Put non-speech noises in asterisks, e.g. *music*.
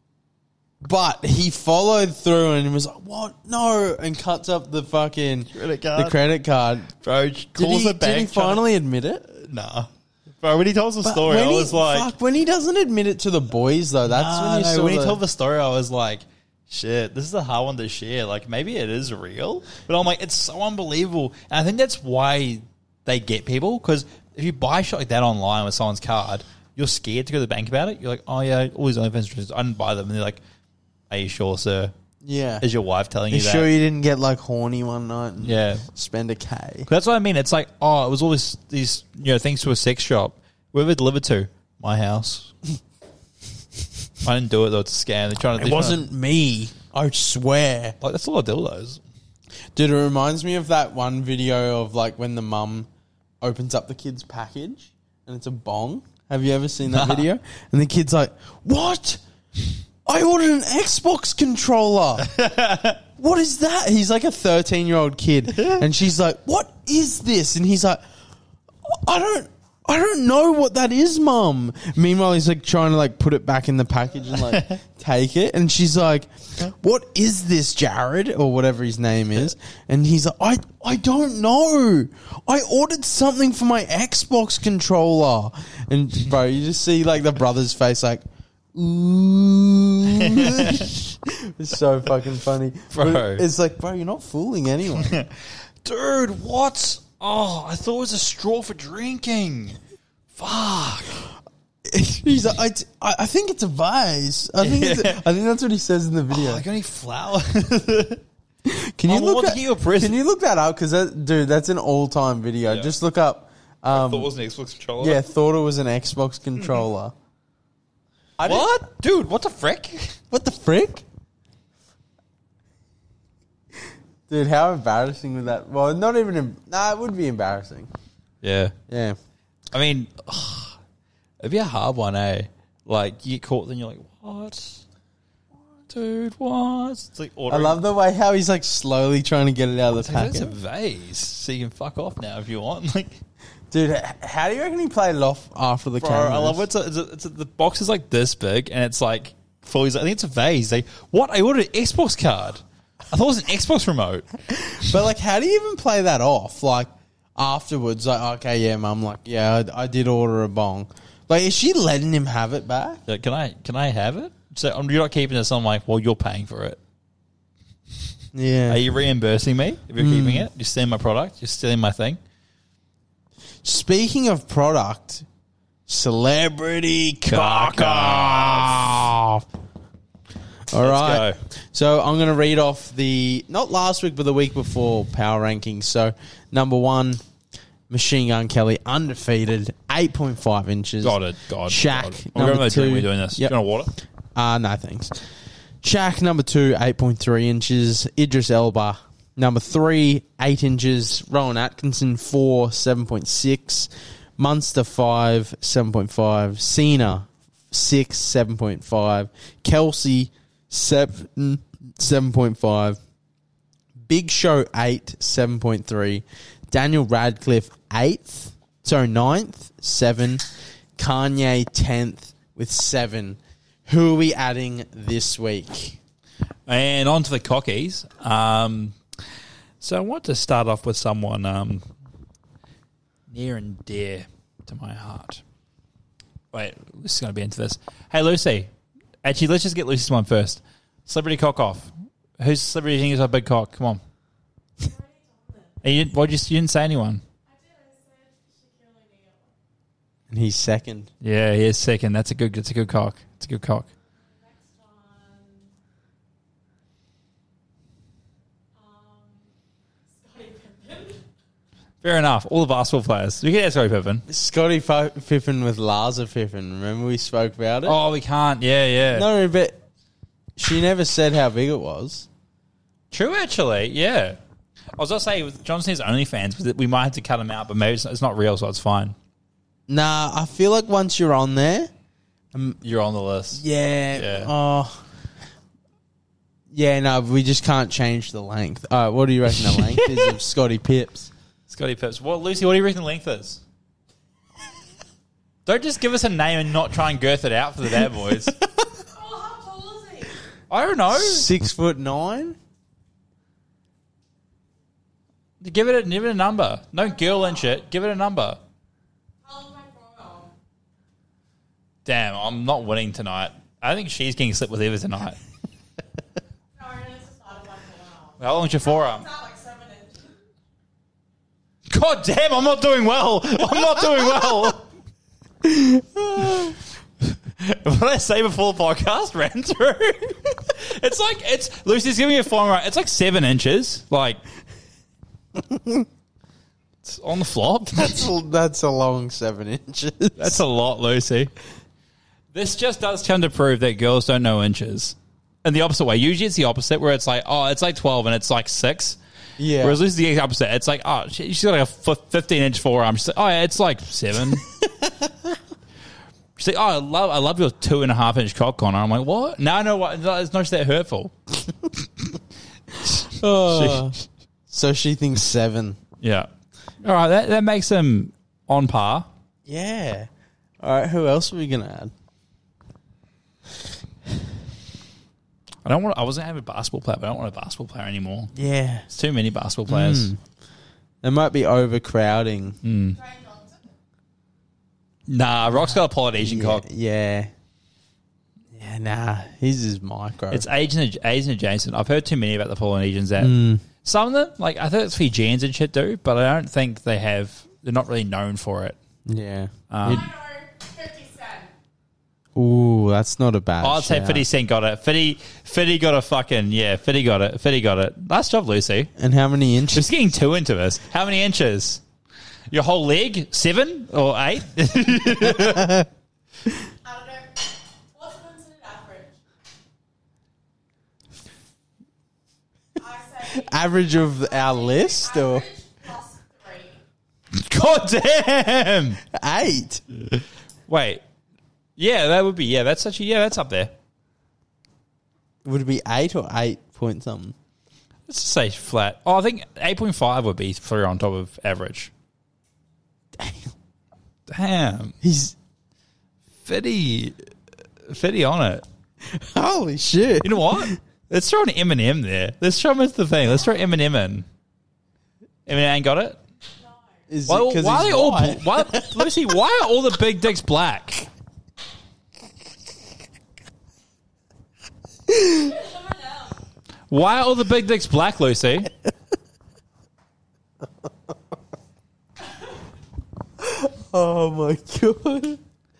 But he followed through and was like, What? No and cuts up the fucking Credit the card. credit card. *laughs* bro, Did, calls he, the did bank. he trying to- finally admit it? nah, bro. When he tells the But story, I when he- was like, fuck, when he doesn't admit it to the boys though, that's Ah, when no, you saw when he the- told the story, I was like, shit, this is a hard one to share. Like, maybe it is real, but I'm like, it's so unbelievable. And I think that's why they get people because if you buy shit like that online with someone's card, you're scared to go to the bank about it. You're like, oh yeah, all these OnlyFans dresses, I didn't buy them. And they're like, are you sure, sir? Yeah. Is your wife telling you, You that? sure you didn't get like horny one night and yeah. spend a K? That's what I mean. It's like, oh, it was all this, these you know things to a sex shop. Where were they delivered to? My house. *laughs* I didn't do it though. It's a scam. They're trying to. It they're trying to- wasn't me. I swear. Like that's a lot of dildos. Dude, it reminds me of that one video of like when the mum opens up the kid's package and it's a bong. Have you ever seen that video? And the kid's like, What? I ordered an Xbox controller. what is that? He's like a 13 year old kid. And she's like, What is this? And he's like, I don't. I don't know what that is, mum. Meanwhile, he's like trying to like put it back in the package and like take it. And she's like, What is this, Jared? Or whatever his name is. And he's like, I, I don't know. I ordered something for my Xbox controller. And bro, you just see like the brother's face like, Ooh. *laughs* it's so fucking funny. Bro. It's like, bro, you're not fooling anyone. *laughs* Dude, what? Oh, I thought it was a straw for drinking. Fuck. Oh, *laughs* He's like, I, t- I I think it's a vice. I think it's a, I think that's what he says in the video. Oh, I got any flour? *laughs* can you I look want to that, get you a present. Can you look that up? Because that, dude, that's an all time video. Just look up. Um, was an Xbox controller. yeah, thought it was an Xbox controller. What? Dude, *laughs* what the frick? What the frick? Dude, how embarrassing would that? Well, not even. Em- nah, it would be embarrassing. Yeah. Yeah. I mean, it'd be a hard one, eh? Like, you get caught, then you're like, what? Dude, what? It's like I ordering love the way how he's like slowly trying to get it out of the That's a packet. vase, so you can fuck off now if you want. *laughs* Like, Dude, h- how do you reckon he played it off after the Bro, camera? I love it. It's a, it's a, it's a, the box is like this big, and it's like fully. I think it's a vase. Like, what? I ordered an Xbox card. I thought it was an Xbox remote. But like, how do you even play that off? Like afterwards, like okay, yeah, mum, like yeah, I, I did order a bong. Like, is she letting him have it back? Like, can I? Can I have it? So um, you're not keeping this. I'm like, well, you're paying for it. Yeah. Are you reimbursing me if you're keeping Hmm. it? You're stealing my product. You're stealing my thing. Speaking of product, celebrity cock Cock off. All right. go. So I'm going to read off the not last week, but the week before power rankings. So number one, Machine Gun Kelly, undefeated, eight point five inches. Got it. Got it. Shaq, Got it. number We're going to two. We're doing this. Yep. You want water? Uh, no thanks. Shaq, number two, 8.3 inches. Idris Elba, number three, 8 inches. Rowan Atkinson, four, 7.6. Munster, five, 7.5. Cena, six, 7.5. Kelsey, seven, 7.5. Big Show 8, 7.3. Daniel Radcliffe 8th, so 9th, 7. Kanye 10th with 7. Who are we adding this week? And on to the cockies. Um, so I want to start off with someone um, near and dear to my heart. Wait, this is going to be into this. Hey, Lucy. Actually, let's just get Lucy's one first. Celebrity cock off. Who's celebrity you think is a big cock? Come on. *laughs* you, didn't- why'd you, you didn't say anyone. And he's second. Yeah, he is second. That's a good. That's a good cock. It's a good cock. Um, *laughs* Fair enough. All the basketball players. We can ask Scottie Pippen. Scotty Fo- Pippen with Larsa Pippen. Remember we spoke about it? Oh, we can't. Yeah, yeah. No, but she never said how big it was. True, actually. Yeah. I was going to say, with John Cena's OnlyFans, but we might have to cut him out, but maybe it's not, it's not real, so it's fine. Nah, I feel like once you're on there, You're on the list. Yeah. Yeah. Oh. Yeah, no, we just can't change the length. All right, what do you reckon the length is *laughs* of Scotty Pips? Scotty Pips. Well, Lucy, what do you reckon the length *laughs* is? Don't just give us a name and not try and girth it out for the bad boys. Oh, how tall is he? I don't know. Six foot nine? Give it a give it a number. No girl and shit. Give it a number. How long am I wrong? Damn, I'm not winning tonight. I think she's getting slipped with Eva tonight. No, it's just out of my *laughs* forearm. How long's your forearm? It's not like seven inches. God damn, I'm not doing well. I'm not doing *laughs* well. what did I say before the podcast ran through? *laughs* it's like it's Lucy's giving me a form right. It's like seven inches. Like *laughs* it's on the flop. That's a, that's a long seven inches. That's a lot, Lucy. This just does tend to prove that girls don't know inches. And the opposite way. Usually it's the opposite where it's like, oh, it's like 12 and it's like 6. yeah. Whereas Lucy's the opposite. It's like, oh, she, she's got like a f- 15 inch forearm. She's like, oh, yeah, it's like *laughs* 7. she's like, oh, I love, I love your two and a half inch cock, Connor. I'm like, what? No, no, what? No, it's not that *laughs* hurtful. Oh. so she thinks seven. Yeah. All right, that, that makes him on par. Yeah. All right, who else are we going to add? I don't want. I was gonna have a basketball player, but I don't want a basketball player anymore. Yeah. It's too many basketball players. Mm. It might be overcrowding. Dwayne Johnson. Nah, Rock's got a Polynesian Yeah, cock. yeah. Yeah, nah. His is micro. It's Asian, Asian adjacent. I've heard too many about the Polynesians that Mm. some of them, like I think it's Fijians and shit, do, but I don't think they have. They're not really known for it. yeah. I know 50 Cent. Ooh, that's not a bad I'd say shout. Fifty Cent got it. Fifty, Fifty got a fucking yeah. Fifty got it. Fifty got it. Last job, Lucy. And how many inches? Just getting too into this. How many inches? Your whole leg? Seven or eight? *laughs* I don't know. What's considered average? I say average of our list or average plus three. God damn! eight? Wait, yeah, that would be yeah. That's actually yeah. That's up there. Would it be eight or eight point something? Let's just say flat. Oh, I think eight point five would be three on top of average. Damn, He's fifty, fifty on it. holy shit. You *laughs* know what? Let's throw an Eminem there. Let's throw him into the thing. Let's throw Eminem in. Eminem ain't got it. Is Why, it 'cause why are he's they all? white? bl- *laughs* Why, Lucy? Why are all the big dicks black? Someone else. Why are all the big dicks black, Lucy? Oh my god.